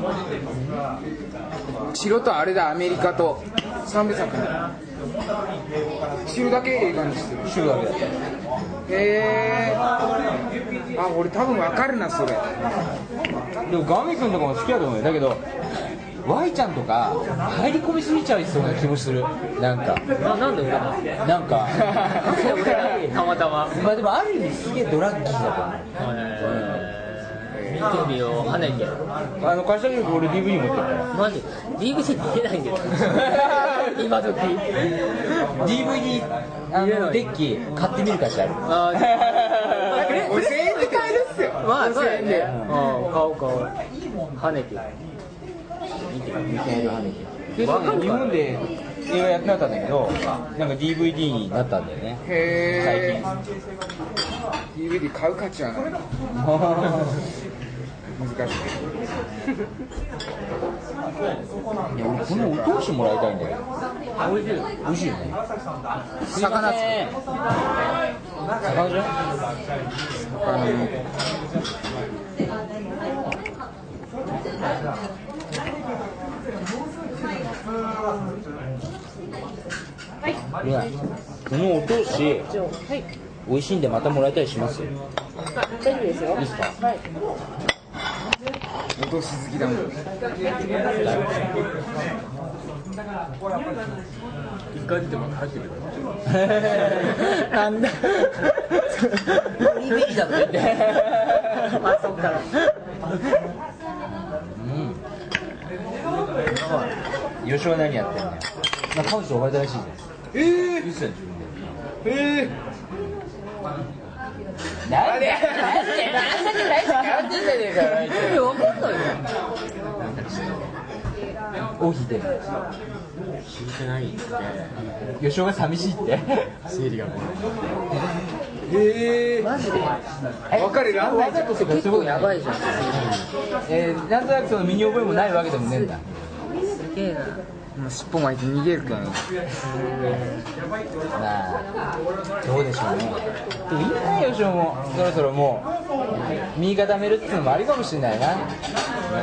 白とあれだアメリカと三部作だ白だけ映画にしてる城だけだったへえあ俺多分わかるなそれでもガミ君とかも好きだと思うよだけど Y ちゃんとか入り込みすぎちゃいそうな気もするなんかななんで俺がなん か俺がたまたままあでもある意味すげえドラッキーだえー見てみよう花毛と思うあの柏木君俺 DV 持ってるマジ DVD 見えないんだ よ今時 DVD あのデッキ買ってみるか しらああ5000円で買えるっ すよまあそうだよねうん買おう買おう羽根てでその日本で映画やってなかったんだけどなんか DVD になったんだよねへえ DVD 買う価値はない 難しいいや俺このお通しもらいたいんだよおいしい美味しいよね魚作る魚じゃんねこのお通しじゃあはい美味しいんでまたもらえたりします大丈夫ですよいいっすかはいお通し好きだもん一回出てまた入ってくるなんだいいだって言ってあそっから吉は何やってんのなんか彼女呼ばれたらしいじゃんえー、言ってたよ自分でえなんでなんでなんでなんでなんでなんでなんでなんで分かんないよおひで聞いてないって吉尾が寂しいって生理が来ないー、えー、マジで別れらんないわざとすごい結構やばいじゃんえー、なんとなくその身に覚えもないわけでもねえんだすげえなもう尻尾巻いて逃げるからねまあどうでしょうねでもいいんじゃないよしおもそろそろもう身固めるっていうのもありかもしれないな